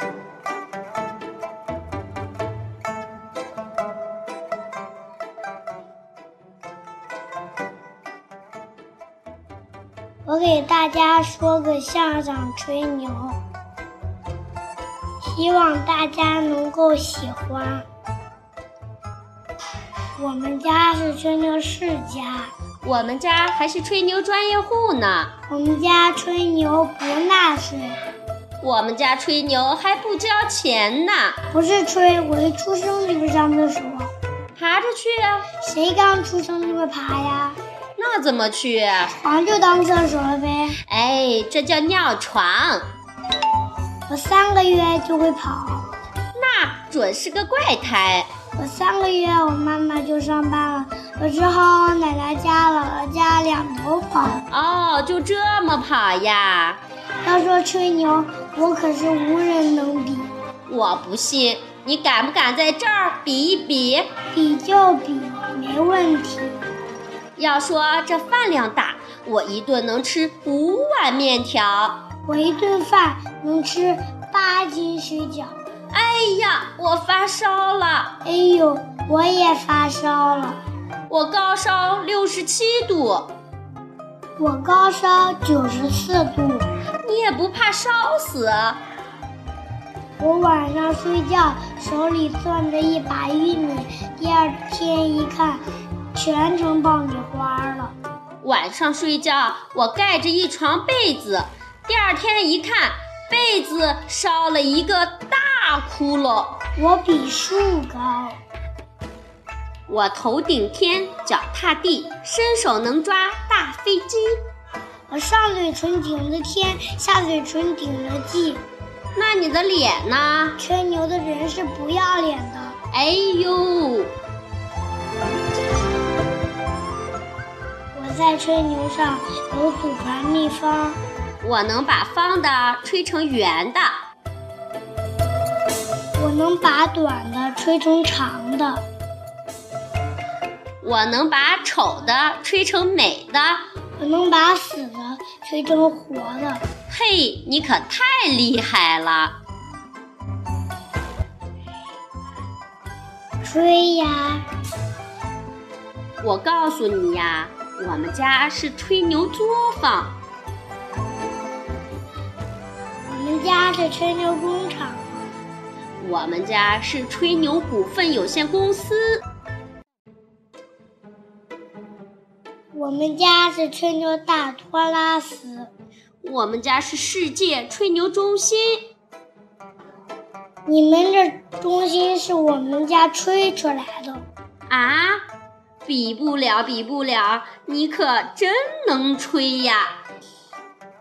我给大家说个相声吹牛，希望大家能够喜欢。我们家是吹牛世家，我们家还是吹牛专业户呢，我们家吹牛不纳税，我们家吹牛还不交钱呢，不是吹，我一出生就会上厕所，爬着去啊？谁刚出生就会爬呀？那怎么去啊？床就当厕所了呗。哎，这叫尿床，我三个月就会跑，那准是个怪胎。我三个月我妈妈就上班了，我只好奶奶家、姥姥家两头跑。哦，就这么跑呀？要说吹牛，我可是无人能比，我不信，你敢不敢在这儿比一比？比就比，没问题。要说这饭量大，我一顿能吃五碗面条。我一顿饭能吃八斤水饺。哎呀，我发烧了，哎呦，我也发烧了，我高烧六十七度，我高烧九十四度，你也不怕烧死？我晚上睡觉手里攥着一把玉米，第二天一看，全成爆米花了。晚上睡觉，我盖着一床被子，第二天一看，被子烧了一个大窟窿。我比树高，我头顶天，脚踏地，伸手能抓大飞机。我上嘴唇顶着天，下嘴唇顶着地。那你的脸呢？吹牛的人是不要脸的。哎呦，我在吹牛上有祖传秘方，我能把方的吹成圆的。我能把短的吹成长的。我能把丑的吹成美的，我能把死的吹成活的，嘿，你可太厉害了！吹呀！我告诉你呀，我们家是吹牛作坊，我们家是吹牛工厂，我们家是吹牛股份有限公司，我们家是吹牛大托拉斯。我们家是世界吹牛中心。你们这中心是我们家吹出来的，啊，比不了，比不了，你可真能吹呀！